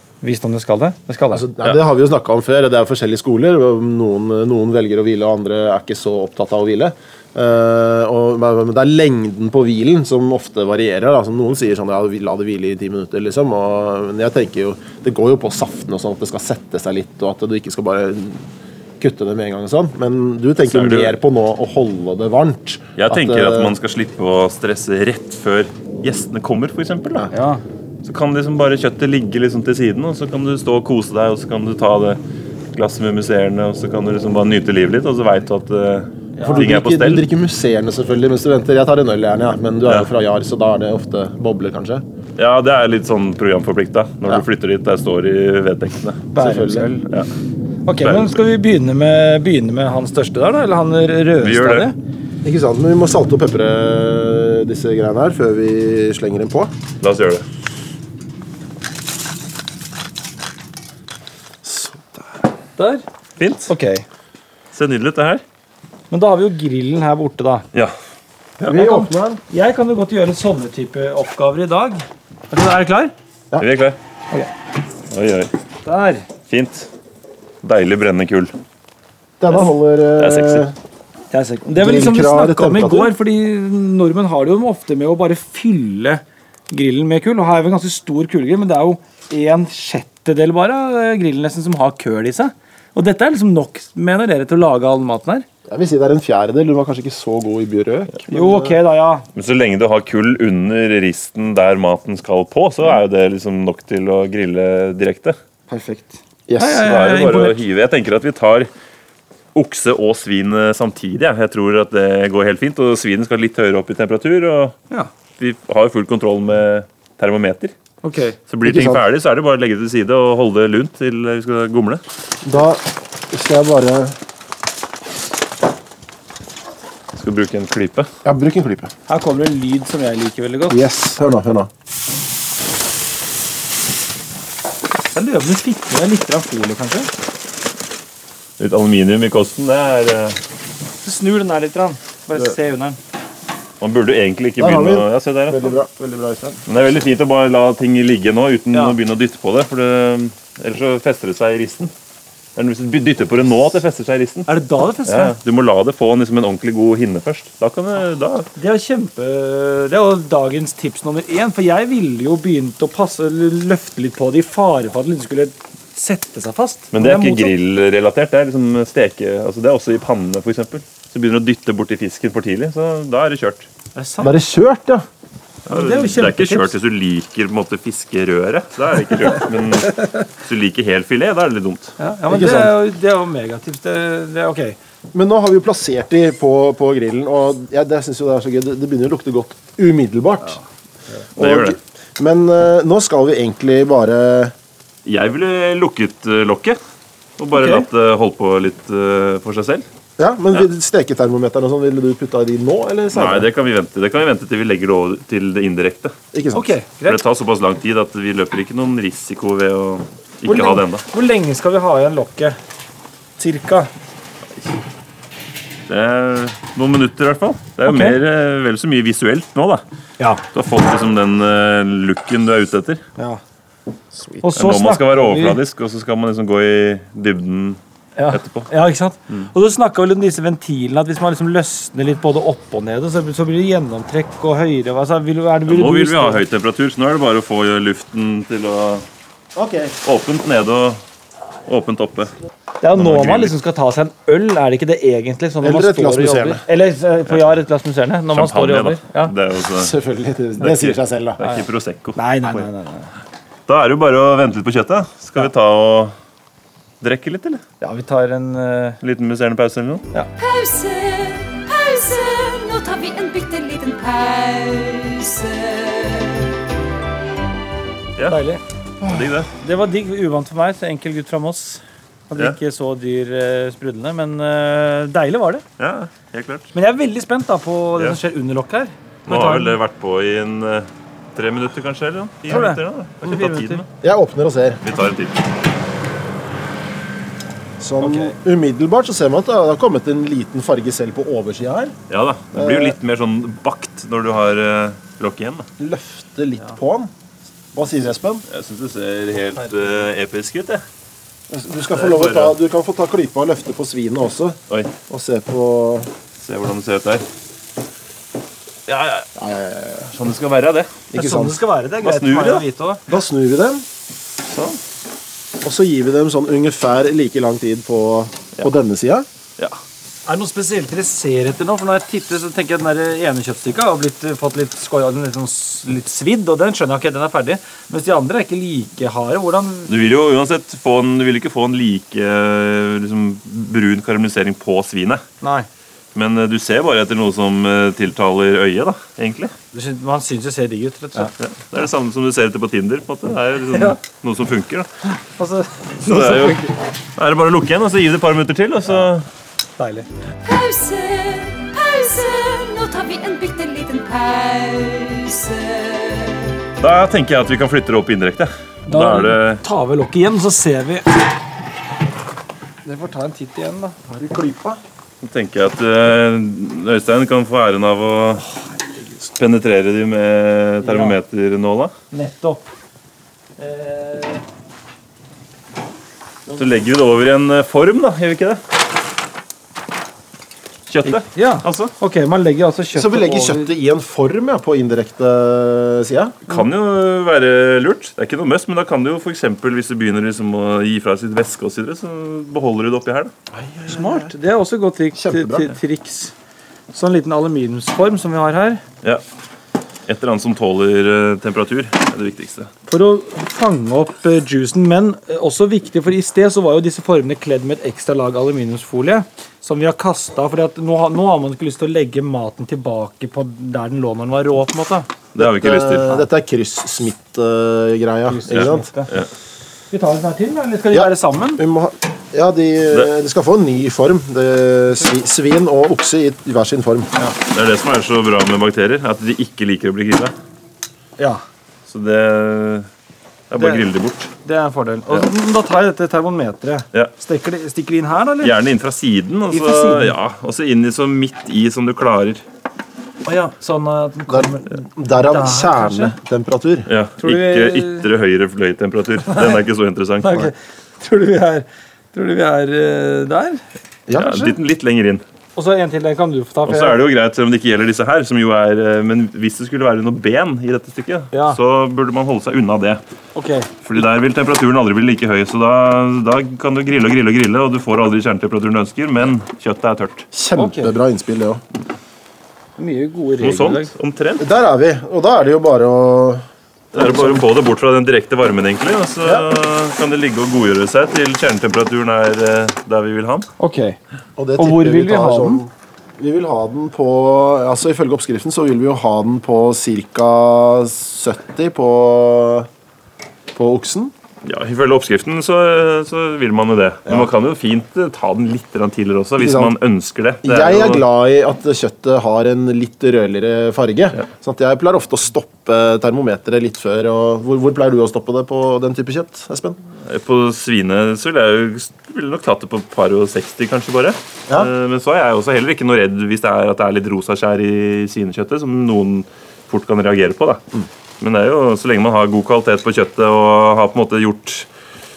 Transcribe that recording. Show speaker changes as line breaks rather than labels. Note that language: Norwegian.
visst om det skal det. Det skal det.
Altså, nei, det har vi jo snakka om før. Det er jo forskjellige skoler. og Noen, noen velger å hvile, og andre er ikke så opptatt av å hvile. Eh, og, men men det er lengden på hvilen som ofte varierer. Da. Så noen sier sånn ja, vi- la det hvile i ti minutter, liksom. Og, men jeg tenker jo Det går jo på saften og sånn at det skal sette seg litt, og at du ikke skal bare kutte det med en gang og sånn. Men du tenker
Så er
jo
det jo-
mer på nå å holde det varmt.
Jeg tenker at
eh,
man skal slippe å stresse rett før gjestene kommer, f.eks.
ja.
Så kan liksom bare kjøttet ligge liksom til siden, og så kan du stå og kose deg, og så kan du ta det glasset med musserende, og så kan du liksom bare nyte livet litt, og så veit du at eh,
for du
ting er
drikker,
på
du
stell.
drikker musserende selvfølgelig mens du venter. Jeg tar en øl gjerne, ja. men du er
Ja.
jo fra Jar, så da er det ofte bobler, kanskje.
Ja, det er litt sånn programforplikta når
Ja.
du flytter dit. Der står det i vedtektene.
Bærumsøl.
Ja.
Ok, men Skal vi begynne med, begynne med han største der, da? Eller han
Vi
rødeste
gjør
av
det.
det?
Ikke sant, men Vi må salte og pepre disse greiene her før vi slenger dem på.
La oss gjøre det.
Der.
Fint.
Ok.
Ser nydelig ut, det her.
Men da har vi jo grillen her borte, da.
Ja.
Vi åpner den.
Jeg kan jo godt gjøre sånne type oppgaver i dag. Er du, er du klar?
Vi er klare.
Ok.
Oi, oi.
Der.
Fint. Deilig brennende kull.
Denne holder eh,
Det er sexy.
Det var liksom vi
Grillkrar,
snakka om i
temperatur.
går, fordi nordmenn har det jo ofte med å bare fylle grillen med kull. Og her er vi en ganske stor kullgrill, men det er jo en sjettedel bare av grillen nesten som har køl i seg. Og dette er liksom nok, mener dere, til å lage all maten her?
Jeg vil si det er en fjerdedel. Du var kanskje ikke så god i brøk.
Jo, ok, da, ja.
Men så lenge du har kull under risten der maten skal på, så er jo det liksom nok til å grille direkte.
Perfekt.
Yes.
Så
Nei, jeg
da er det
er
bare å
imponert.
hive. Jeg tenker at vi tar okse og svin eh, samtidig. jeg. Jeg tror at det går helt fint. Og svinet skal litt høyere opp i temperatur. og...
Ja.
vi har jo full kontroll med termometer.
Ok.
Så blir
Ikke
ting
sant.
ferdig, så er det bare å legge det til side og holde det lunt til vi skal gomle.
Da skal jeg bare
Skal bruke en klype.
Ja, bruk en klype.
Her kommer det en lyd som jeg liker veldig godt.
Yes, hør nå. hør nå.
Jeg lurer på om du fikk med deg litt grann folie, kanskje?
Litt aluminium i kosten, det er eh,
Så snur den der litt. grann. Bare se under den.
Man burde jo egentlig ikke
Der har
begynne
vi den.
å Ja, se der, ja.
Veldig bra. veldig bra, Øystein.
Men det er veldig fint å bare la ting ligge nå uten
Ja.
å begynne å dytte på det. For det, ellers så fester det seg i risten. Det er Hvis du dytter på det nå, at det fester seg i risten.
Er det da det fester
Ja,
seg?
ja. du må la det få en, liksom, en ordentlig god hinne først. Da kan det, da.
Det er jo kjempe... Det er jo dagens tips nummer én. For jeg ville jo begynt å passe, løfte litt på det i fare for at det ikke skulle sette seg fast.
Men det er ikke
motsatt.
grillrelatert. Det er liksom steke... Altså, det er også i pannene, f.eks. Hvis du begynner å dytte borti fisken for tidlig, så da er det kjørt.
Er det sant?
Da er det kjørt, ja.
det er jo
ikke
kjempetips.
kjørt hvis du liker på en måte, fiskerøret. Da er det ikke kjørt. Men hvis du liker hel filet, da er det litt dumt.
Ja, ja, men
Ikke
det er jo, det er jo megatips. Det, det er ok.
Men nå har vi jo plassert de på, på grillen, og jeg, det synes jo det er så gøy. Det, det begynner å lukte godt umiddelbart.
Det gjør det.
Men eh, nå skal vi egentlig bare
Jeg ville lukket eh, lokket. Og bare
Ok.
latt det holde på litt eh, for seg selv.
Ja, men vil- steketermometeren og sånn, ville du putta de nå, eller
Nei,
senere?
det kan vi vente Det kan vi vente til vi legger det over til det indirekte.
Ikke sant?
Ok,
For det
greit.
tar såpass lang tid at vi løper ikke noen risiko ved å
Hvor
ikke ha det
lenge,
ennå.
hvor lenge skal vi ha igjen lokket? Cirka.
Det er noen minutter i hvert fall. Det er jo
Ok.
mer, eh, vel så mye visuelt nå, da.
Ja.
Du har fått liksom den eh, looken du er ute etter.
ja. Og
Det er
så
nå man skal
snakker
være
vi-
overfladisk, og så skal man liksom gå i dybden
ja.
etterpå.
Ja, ikke sant? Og så snakka vi om disse ventilene, at hvis man liksom løsner litt både opp og ned, så, så blir det gjennomtrekk og høyere altså, vil, er det, vil
Nå
du-
vil vi ha høy temperatur, så nå er det bare å få luften til å
Ok.
Åpent nede og åpent oppe.
Det er jo nå
man griller.
man liksom skal ta seg en øl, er det ikke det egentlig? Sånn når
Eller
man
et glass
står og jobber.
musserende.
Eller eh, på ja, et glass musserende. Når man står og
Champagne, da.
jobber. Ja.
Det er jo så,
Selvfølgelig. Det, det sier seg selv,
det
da.
er ikke Prosecco.
Nei, nei, nei, nei, nei.
Da er det jo bare å vente litt på kjøttet. Skal vi ta og drikke litt, eller?
Ja, vi tar en eh,
En liten musserende pause eller noe?
Pause, pause, nå tar vi en bitte liten pause.
Deilig.
Digg det.
Det var digg. Uvant for meg. Så enkel gutt fra Moss. Hadde
Ja.
ikke så dyr eh, sprudlende, men eh, deilig var det.
Ja, helt klart.
Men jeg er veldig spent da på det
Ja.
som skjer under lokket her.
Nå har vel det vært på i en eh, tre minutter, kanskje? eller noe? Fire
Tror det.
minutter, da. Det har ikke
Fire
tatt tiden,
minutter.
da.
Jeg åpner og ser.
Vi tar en til.
Sånn umiddelbart så ser man at det har kommet en liten farge selv på oversida her.
Ja da. Det blir jo litt mer sånn bakt når du har eh, lokk igjen, da.
Løfte litt på den. Hva sier du, Espen?
Jeg syns det ser helt eh, episk ut, jeg.
Du, skal få lov å ta, du kan få ta klypa og løfte på svinet også,
Oi,
og se på
se hvordan det ser ut der. Ja, ja, ja. Sånn det skal være, det.
Det
Ikke
er sånn det
sant?
skal være. Det er
Hva
greit
snur
for meg å
vi, da?
vite også.
Da snur vi dem,
Sånn.
og så gir vi dem sånn ungefær like lang tid på, på denne sida.
Ja.
Er det noe spesielt dere ser etter nå? For når jeg titter, så tenker jeg at den der ene kjøttstykket har blitt, eh, fått litt, skoja- den er litt, sånn, s- litt svidd, og den skjønner jeg ikke, den er ferdig. Mens de andre er ikke like harde. Hvordan
Du vil jo uansett få en, du vil ikke få en like eh, liksom, brun karamellisering på svinet.
Nei.
Men eh, du ser bare etter noe som eh, tiltaler øyet, da, egentlig.
det syn- Man syns det ser digg ut, rett og slett.
Ja. Det er det samme som du ser etter på Tinder. på en måte. Det er jo liksom
Ja.
noe som funker. da.
Altså,
Så det er jo da er det bare å lukke igjen og så gi det et par minutter til. og så...
deilig.
Pause, pause, nå tar vi en bitte liten pause.
Da tenker jeg at vi kan flytte det opp indirekte. Da er det
tar vi lokket igjen, så ser vi.
Dere får ta en titt igjen, da. Har du klypa?
da tenker jeg at eh, Øystein kan få æren av å penetrere de med termometernåla.
Nettopp. Eh,
Så legger vi det over i en eh, form, da. Gjør vi ikke det? Kjøttet,
ja.
altså.
Ok, man legger altså kjøttet
Så vi legger
over-
kjøttet i en form ja, på indirekte sida.
Kan jo være lurt. Det er ikke noe must, men da kan du jo for eksempel, hvis du begynner liksom å gi fra sitt væske osv., så, videre, så beholder du det oppi her. da.
Smart. Det er også et godt trik
Kjempebra.
tri- triks. Sånn liten aluminiumsform som vi har her.
Ja. Et eller annet som tåler eh, temperatur, er det viktigste.
For å fange opp eh, juicen, men eh, også viktig, for i sted så var jo disse formene kledd med et ekstra lag aluminiumsfolie, som vi har kasta, for nå, har- nå har man ikke lyst til å legge maten tilbake på der den lå når den var rå, på en måte.
Det har vi ikke lyst
Eh,
til.
Eh, Dette er kryssmitt-greia. ikke sant?
Vi tar en snart til, da, eller skal de
Ja.
være sammen?
Vi må ha, ja, de, de skal få en ny form. Det, svi, svin og okse i hver sin form.
Det er det som er så bra med bakterier, at de ikke liker å bli grilla.
Ja,
Så det, det er bare å grille de bort.
det er en fordel. Og Da tar jeg dette termometeret.
Ja.
Stikker det, stikker det inn her, da? eller?
Gjerne inn fra siden, og
Inn
så,
fra siden.
ja, og så inn i så midt i som du klarer.
Å ja, sånn at den
Der,
kommer
derav
Der, kanskje?
kjernetemperatur.
Ja,
Tror du
ikke
vi-
ytre høyre fløytemperatur. Den er ikke så interessant.
Nei, ok. Tror du vi er, tror du vi er eh, der?
Ja,
Ja,
kanskje?
litt, litt lenger inn.
Og så en til den kan du få ta.
Og så er det jo greit, selv om det ikke gjelder disse her, som jo er eh, Men hvis det skulle være noe ben i dette stykket,
Ja.
så burde man holde seg unna det. Fordi der vil temperaturen aldri bli like høy, så da, da kan du grille og grille og grille, og du får aldri kjernetemperaturen du ønsker, men kjøttet er tørt.
Kjempebra innspill, det òg.
Mye gode regler.
Noe
i dag.
sånt, omtrent.
Der er vi. Og da er det jo bare å
Det er bare å få det bort fra den direkte varmen, egentlig, og så kan det ligge og godgjøre seg til kjernetemperaturen er eh, der vi vil ha den.
Ok.
det
Og hvor
tipper
vil vi
tar
ha
sånn-
den?
Vi vil ha den på Altså Ifølge oppskriften så vil vi jo ha den på ca. 70 på, på oksen.
Ja, Ifølge oppskriften så, så vil man jo det. Men man kan jo fint eh, ta den litt grann tidligere også, hvis
Ikke
man
sant?
ønsker det. det
Jeg er
jo-
glad i at kjøttet har en litt rødligere farge. Sånn at jeg pleier ofte å stoppe termometeret litt før. Og hvor, hvor pleier du å stoppe det på den type kjøtt, Espen?
På svine så ville jeg jo ville nok tatt det på par og 60, kanskje bare.
Ja.
Eh, Men så er jeg også heller ikke noe redd hvis det er at det er litt rosa skjær i svinekjøttet, som noen fort kan reagere på. da. Men det er jo, så lenge man har god kvalitet på kjøttet og har på en måte gjort